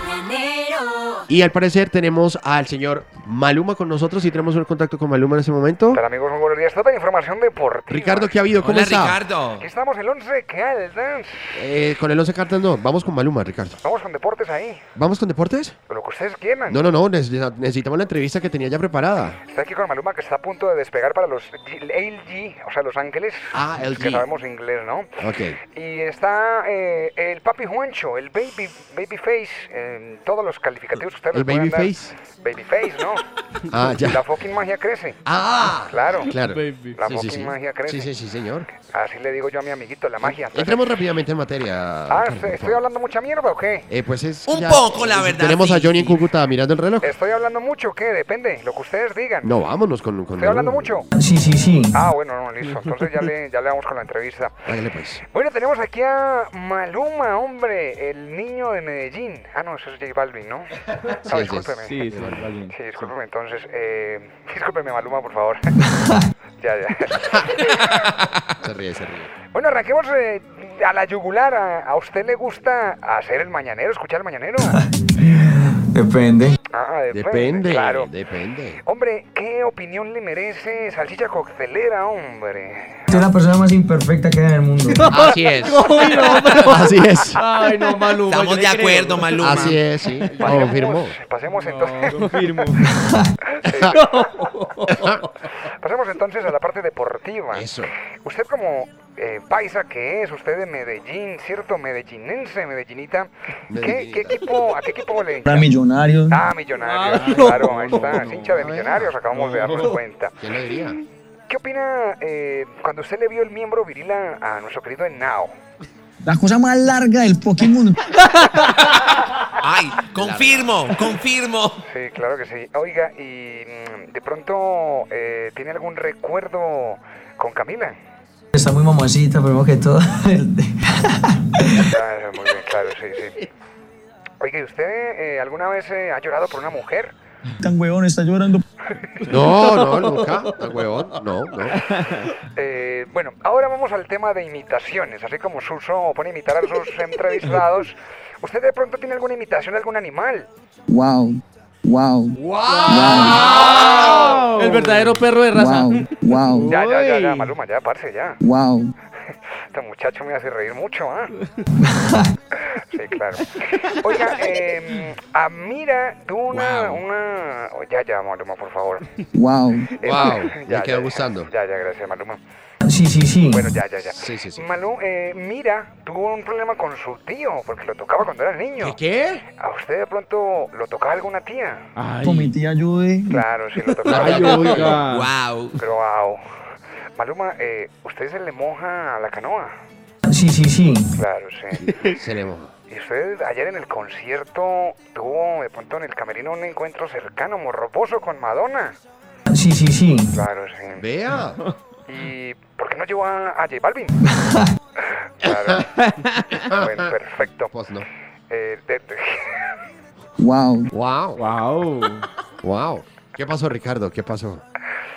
Y al parecer tenemos al señor Maluma con nosotros y tenemos un contacto con Maluma en ese momento. Hola amigos, muy buenos días. Toda la información deportiva. Ricardo, ¿qué ha habido? ¿Cómo Hola, está? Ricardo. Aquí estamos el 11, ¿qué altas? Eh, con el 11 cartas no, vamos con Maluma, Ricardo. Vamos con deportes ahí, ¿Vamos con deportes? con lo que ustedes quieran. No, no, no, neces- necesitamos la entrevista que tenía ya preparada. Está aquí con Maluma que está a punto de despegar para los G- LG, o sea, Los Ángeles. Ah, Que LG. sabemos inglés, ¿no? Ok. Y está eh, el papi Juancho, el baby, babyface, eh, todos los calificativos que ustedes ¿El le puedan dar. babyface? Babyface, ¿no? Ah, ya. La fucking magia crece. Ah, Claro. claro. La Sí, sí, fucking sí. magia Sí, crece. sí, sí, señor. Así le digo yo a mi amiguito, la magia. Entremos rápidamente en materia. ah, Ricardo, por ¿estoy favor. hablando mucha mierda o qué? Eh, pues es Un poco, la verdad, Tenemos a sí. Johnny en Cúcuta mirando el reloj. ¿Estoy hablando mucho o qué? Depende, lo que ustedes digan. No, vámonos con. con ¿Estoy hablando Maluma. mucho? Sí, sí, sí. Ah, bueno, no, listo. Entonces ya le, ya le vamos con la entrevista. Hágale pues. Bueno, tenemos aquí a Maluma, hombre, el niño de Medellín. Ah, no, eso es J Balvin, ¿no? Sí, Ah, sí, discúlpeme. Sí, Sí, sí, está bien. discúlpeme, entonces. Eh, discúlpeme, Maluma, por favor. ya, ya. Se ríe, se ríe. Bueno, arranquemos eh, a la yugular. ¿A, a usted le gusta hacer el mañanero, escuchar el mañanero? Depende. Ah, Depende, Claro. depende. Hombre, ¿qué opinión le merece Salchicha Coctelera, hombre? Soy la persona más imperfecta que hay en el mundo. Así es. Así es. Ay, no, pues, Maluma. Estamos de acuerdo, Maluma. Así es, sí. Confirmó. Pasemos entonces. No, confirmo. Pasemos entonces a la parte deportiva. Eso. Usted como eh, paisa que es, usted de Medellín, ¿cierto? Medellinense, medellinita. ¿Qué, Medellín. qué equipo, ¿A qué equipo le Para millonarios. Ah, millonarios, Ah, claro, no, ahí está, es no, hincha de no, millonarios, acabamos de darnos no. cuenta. ¿Quién lo diría? ¿Qué opina eh, cuando usted le vio el miembro viril a, a nuestro querido Henao? La cosa más larga del Pokémon. Ay, confirmo, confirmo. Sí, claro que sí. Oiga, y mm, de pronto, eh, ¿tiene algún recuerdo con Camila? Está muy mamacita, primero que todo. Ah, muy bien, claro, sí, sí. Oiga, ¿y usted eh, alguna vez eh, ha llorado por una mujer? Tan huevón, está llorando. No, no, nunca. Tan huevón. No, no. Eh, bueno, ahora vamos al tema de imitaciones. Así como Suso pone a imitar a sus entrevistados, ¿usted de pronto tiene alguna imitación de algún animal? Wow. Wow. Ah. El verdadero perro de raza. Wow. Wow. Ya, ya, ya, ya, Uy. Maluma, ya, parce, ya. Wow. Este muchacho me hace reír mucho, ¿ah? sí, claro. Oiga, eh, Amira Duna, Wow. una... oh, ya, ya, Maluma, por favor. Wow. Wow, me Ya, quedó ya, gustando. Ya, ya, gracias, Maluma. Sí, sí, sí. Bueno, ya, ya, ya. Sí, sí, sí. Malú, eh, mira, tuvo un problema con su tío, porque lo tocaba cuando era niño. ¿Qué? Ah. ¿A usted de pronto lo tocaba alguna tía? Con mi tía Jude. Claro, sí, lo tocaba. Ay, oiga. Wow. Pero, wow. Maluma, eh, ¿usted se le moja a la canoa? Sí, sí, sí. Claro, sí. Se le mojó. ¿Y usted ayer en el concierto tuvo de pronto en el camerino un encuentro cercano, morroboso con Madonna? Sí, sí, sí. Claro, sí. Vea. ¿Y por qué no llevó a, a J Balvin? claro. Bueno, perfecto. Pues no. Eh, de- de- Wow. Wow, Wow. wow. ¿Qué pasó, Ricardo? ¿Qué pasó?